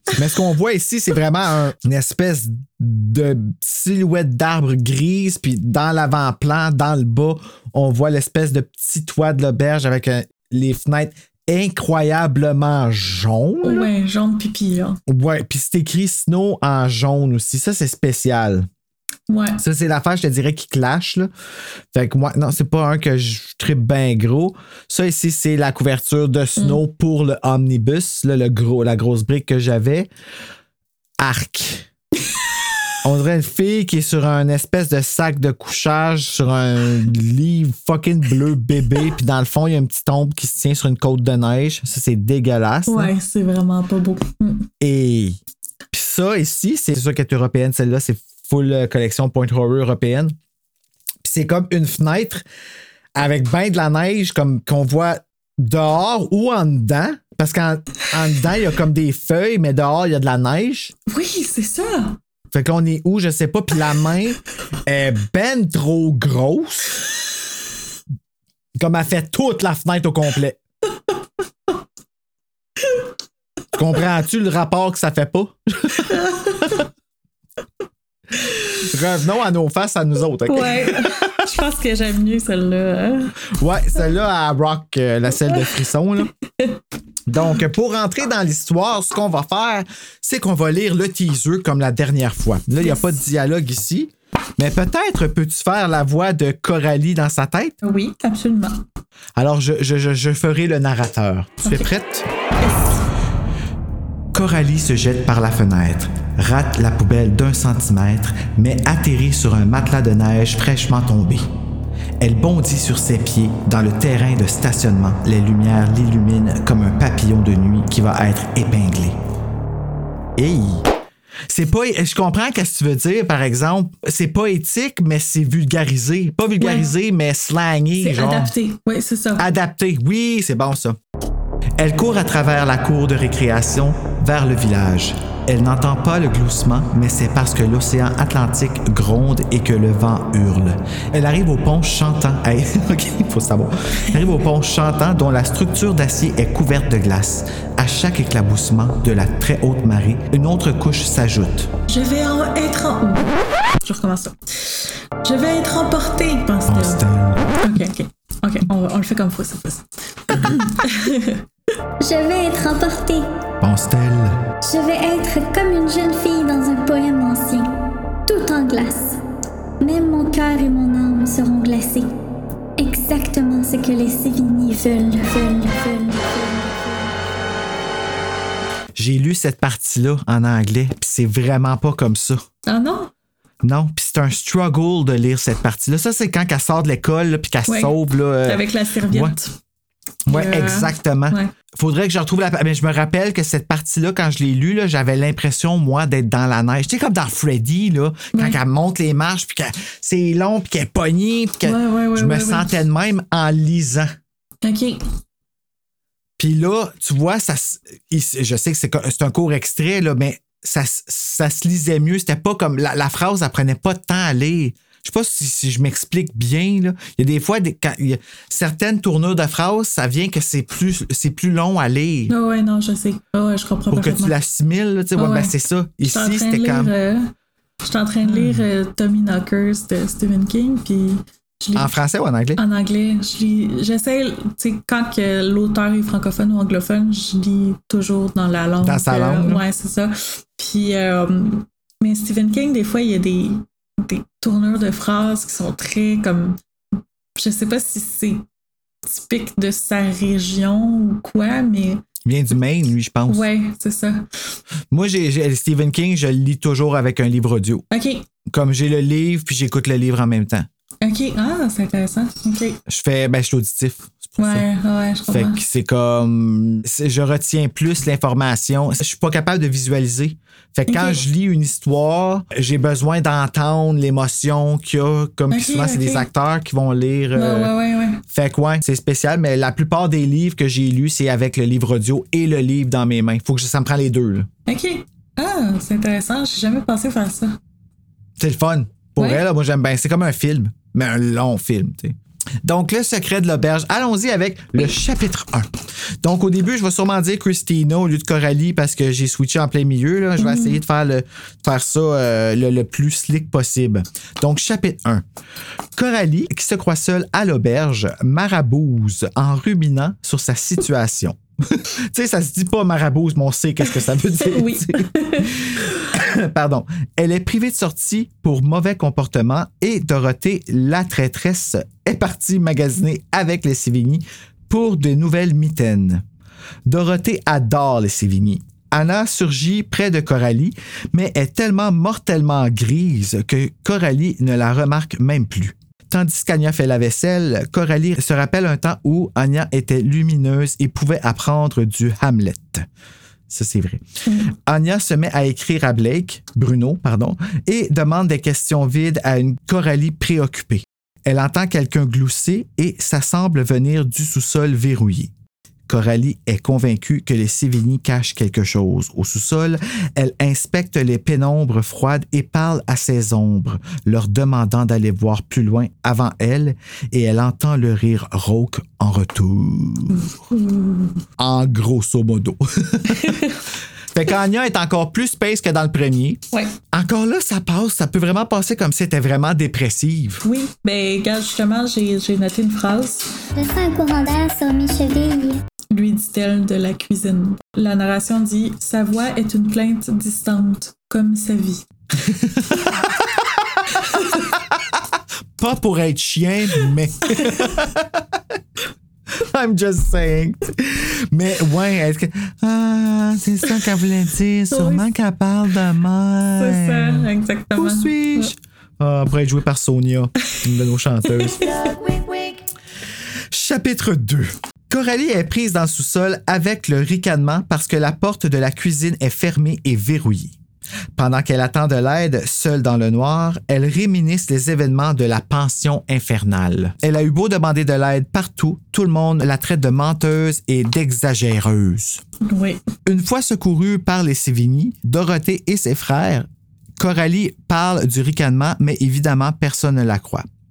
Mais ce qu'on voit ici, c'est vraiment un- une espèce de silhouette d'arbre grise, puis dans l'avant-plan, dans le bas, on voit l'espèce de petit toit de l'auberge avec euh, les fenêtres incroyablement jaunes. Ouais, jaune pipi, là. Ouais, puis c'est écrit snow en jaune aussi. Ça, c'est spécial. Ouais. Ça, c'est l'affaire, je te dirais, qui clash. Là. Fait que moi, non, c'est pas un que je tripe bien gros. Ça, ici, c'est la couverture de Snow pour le omnibus, là, le gros, la grosse brique que j'avais. Arc. On dirait une fille qui est sur un espèce de sac de couchage, sur un lit fucking bleu bébé, puis dans le fond, il y a une petite ombre qui se tient sur une côte de neige. Ça, c'est dégueulasse. Ouais, c'est vraiment pas beau. Mm. Et puis ça ici, c'est sûr qu'elle est européenne, celle-là, c'est full euh, collection Point Horror européenne. Puis c'est comme une fenêtre avec ben de la neige comme qu'on voit dehors ou en dedans. Parce qu'en en dedans, il y a comme des feuilles, mais dehors, il y a de la neige. Oui, c'est ça. Fait qu'on est où, je sais pas. Puis la main est ben trop grosse. Comme elle fait toute la fenêtre au complet. Tu Comprends-tu le rapport que ça fait pas? Revenons à nos faces à nous autres. ok? Ouais. Je pense que j'aime mieux celle-là. hein. Ouais, celle-là à Rock, euh, la celle de Frisson. Là. Donc, pour rentrer dans l'histoire, ce qu'on va faire, c'est qu'on va lire le teaser comme la dernière fois. Là, il n'y a pas de dialogue ici. Mais peut-être peux-tu faire la voix de Coralie dans sa tête? Oui, absolument. Alors, je, je- je- je ferai le narrateur. Tu es prête? Coralie se jette par la fenêtre, rate la poubelle d'un centimètre, mais atterrit sur un matelas de neige fraîchement tombé. Elle bondit sur ses pieds dans le terrain de stationnement. Les lumières l'illuminent comme un papillon de nuit qui va être épinglé. Hey! C'est pas. Je comprends qu'est-ce que tu veux dire, par exemple. C'est pas éthique, mais c'est vulgarisé. Pas vulgarisé, mais slangé. C'est adapté. Oui, c'est ça. Adapté, oui, c'est bon ça. Elle court à travers la cour de récréation vers le village. Elle n'entend pas le gloussement, mais c'est parce que l'océan Atlantique gronde et que le vent hurle. Elle arrive au pont chantant. Hey, faut savoir. Elle arrive au pont chantant dont la structure d'acier est couverte de glace. À chaque éclaboussement de la très haute marée, une autre couche s'ajoute. Je vais en être en. Je recommence ça. Je vais être emporté, pense-t-elle. Pense-t-elle. Ok, ok. Ok, on, le fait comme faut cette fois-ci. Je vais être emportée. Pense-t-elle. Je vais être comme une jeune fille dans un poème ancien, tout en glace. Même mon cœur et mon âme seront glacés. Exactement ce que les Sévigny veulent, veulent, veulent. J'ai lu cette partie-là en anglais, puis c'est vraiment pas comme ça. Ah non? Non, puis c'est un struggle de lire cette partie-là. Ça, c'est quand elle sort de l'école, puis qu'elle Ouais. sauve. Là, euh, Avec la serviette. ouais, Euh, exactement. ouais. Faudrait que je retrouve la. Mais je me rappelle que cette partie-là, quand je l'ai lue, j'avais l'impression, moi, d'être dans la neige. Tu sais, comme dans Freddy, là, quand Ouais. elle monte les marches, puis que c'est long, puis qu'elle est pognée, puis que Ouais, ouais, ouais, je me sentais de même en lisant. Ok. Puis là, tu vois, ça, je sais que c'est un court extrait, là, mais ça, ça se lisait mieux. C'était pas comme. La, la phrase, elle prenait pas de temps à lire. Je sais pas si, si je m'explique bien. Là. Il y a des fois, des, quand, il y a certaines tournures de phrases, ça vient que c'est plus, c'est plus long à lire. Ah ouais, non, je sais. Ah ouais, je comprends Pour que tu l'assimiles, tu sais, ouais, Ah ouais. ben, c'est ça. Ici, c'était lire, comme. euh, Je suis en train de lire euh, Tommy Knockers de Stephen King, puis En français ou en anglais? en anglais. Je lis, j'essaie, tu sais, quand l'auteur est francophone ou anglophone, je lis toujours dans la langue. Dans sa euh, langue, là. ouais, c'est ça. Puis, euh, mais Stephen King, des fois, il y a des, des tournures de phrases qui sont très comme. Je sais pas si c'est typique de sa région ou quoi, mais Il vient du Maine, lui, je pense. Ouais, c'est ça. Moi, j'ai, j'ai- Stephen King, je le lis toujours avec un livre audio. OK. Comme j'ai le livre, puis j'écoute le livre en même temps. OK. Ah, c'est intéressant. OK. Je fais, ben, je suis auditif. Ça. Ouais, ouais, je Fait comprends. que c'est comme. Je retiens plus l'information. Je suis pas capable de visualiser. Fait que quand je lis une histoire, j'ai besoin d'entendre l'émotion qu'il y a. Comme souvent, c'est des acteurs qui vont lire. Ouais, euh, ouais, ouais, ouais. Fait que ouais, c'est spécial, mais la plupart des livres que j'ai lus, c'est avec le livre audio et le livre dans mes mains. Faut que je- ça me prend les deux. là. OK. Ah, c'est intéressant. J'ai jamais pensé faire ça. C'est le fun. Pour elle, moi j'aime bien. C'est comme un film, mais un long film. tu sais. Donc, le secret de l'auberge. Allons-y avec le chapitre 1. Donc, au début, je vais sûrement dire Christina au lieu de Coralie parce que j'ai switché en plein milieu. Là. Je vais essayer de faire, le, faire ça euh, le, le plus slick possible. Donc, chapitre 1. Coralie, qui se croit seule à l'auberge, marabouse en ruminant sur sa situation. tu sais, ça se dit pas marabouse, mais on sait qu'est-ce que ça veut dire. Oui. Pardon. Elle est privée de sortie pour mauvais comportement et Dorothée, la traîtresse, est partie magasiner avec les Sévigny pour de nouvelles mitaines. Dorothée adore les Sévigny. Anna surgit près de Coralie, mais est tellement mortellement grise que Coralie ne la remarque même plus. Tandis qu'Anya fait la vaisselle, Coralie se rappelle un temps où Anya était lumineuse et pouvait apprendre du Hamlet. Ça, c'est vrai. Anya se met à écrire à Blake, Bruno, pardon, et demande des questions vides à une Coralie préoccupée. Elle entend quelqu'un glousser et ça semble venir du sous-sol verrouillé. Coralie est convaincue que les Sévigny cachent quelque chose. Au sous-sol, elle inspecte les pénombres froides et parle à ces ombres, leur demandant d'aller voir plus loin avant elle, et elle entend le rire rauque en retour. En grosso modo. fait qu'Anya est encore plus space que dans le premier. Ouais. Encore là, ça passe. Ça peut vraiment passer comme si elle était vraiment dépressive. Oui. Ben, gars, justement, j'ai j'ai noté une phrase. Je sens un courant d'air sur mes chevilles. Lui dit-elle de la cuisine. La narration dit Sa voix est une plainte distante, comme sa vie. Pas pour être chien, mais. I'm just saying. Mais ouais, est-ce que. Ah, c'est ça qu'elle voulait dire. Sûrement qu'elle parle de moi. C'est ça, exactement. Où suis-je? Ah, pour être joué par Sonia, une de nos chanteuses. Chapitre 2. Coralie est prise dans le sous-sol avec le ricanement parce que la porte de la cuisine est fermée et verrouillée. Pendant qu'elle attend de l'aide, seule dans le noir, elle réminisse les événements de la pension infernale. Elle a eu beau demander de l'aide partout, tout le monde la traite de menteuse et d'exagéreuse. Oui. Une fois secourue par les Sévigny, Dorothée et ses frères, Coralie parle du ricanement, mais évidemment, personne ne la croit.